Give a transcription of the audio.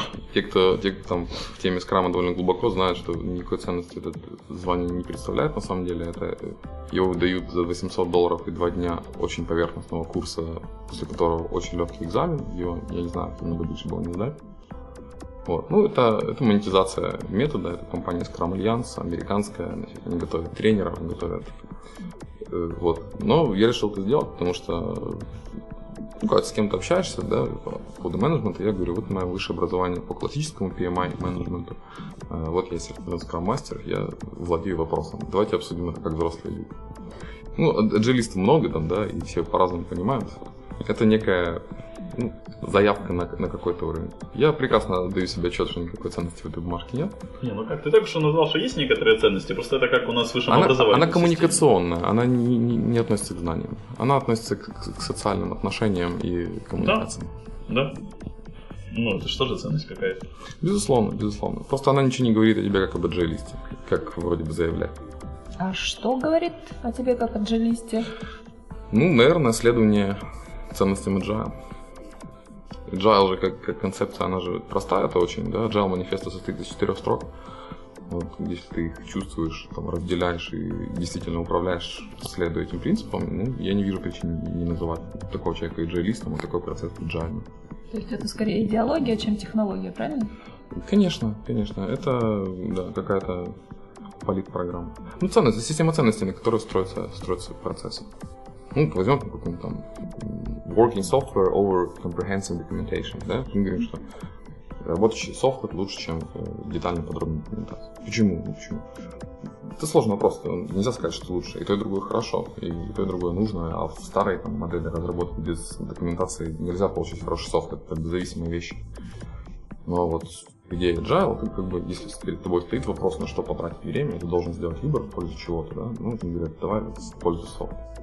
Те, кто, те, кто там в теме скрама довольно глубоко, знают, что никакой ценности это звание не представляет на самом деле. Это его дают за 800 долларов и два дня очень поверхностного курса, после которого очень легкий экзамен. Его, я не знаю, много больше было не сдать. Вот. Ну, это, это монетизация метода, это компания Scrum Alliance, американская, значит, они готовят тренеров, они готовят э, вот. Но я решил это сделать, потому что ну, когда с кем-то общаешься, да, по поводу менеджмента, я говорю, вот мое высшее образование по классическому PMI менеджменту, э, вот я сертифицированный скрам-мастер, я владею вопросом. Давайте обсудим это как взрослые люди. Ну, аджилистов много там, да, и все по-разному понимают. Это некая ну, заявка на, на какой-то уровень. Я прекрасно даю себе отчет, что никакой ценности в этой бумажке нет. Не, ну как, ты только что назвал, что есть некоторые ценности, просто это как у нас в высшем она, образовании. Она коммуникационная, системе. она не, не, не относится к знаниям. Она относится к, к социальным отношениям и коммуникациям. Да? да. Ну, это что же ценность какая-то? Безусловно, безусловно. Просто она ничего не говорит о тебе как об аджелисте, как вроде бы заявляет. А что говорит о тебе как аджелисте? Ну, наверное, следование ценностям agile. Agile же как, как концепция, она же простая это очень, да, Agile манифеста состоит из четырех строк. Вот, если ты их чувствуешь, там, разделяешь и действительно управляешь, следуя этим принципам, ну, я не вижу причин не называть такого человека agile а такой процесс agile. То есть это скорее идеология, чем технология, правильно? Конечно, конечно. Это да, какая-то политпрограмма. Ну, ценность, система ценностей, на которой строится, строится процесс. Ну, возьмем какой-нибудь там working software over comprehensive documentation, да? Мы говорим, что работающий софтвер лучше, чем э, детальная подробная документация. Почему? Ну, почему? Это сложный вопрос. Нельзя сказать, что лучше. И то, и другое хорошо, и то, и другое нужно. А в старой там, модели разработки без документации нельзя получить хороший софт. Это зависимые вещи. Но вот идея agile, ты как бы, если перед тобой стоит вопрос, на что потратить время, ты должен сделать выбор в пользу чего-то, да, ну, говорят, давай в пользу софта.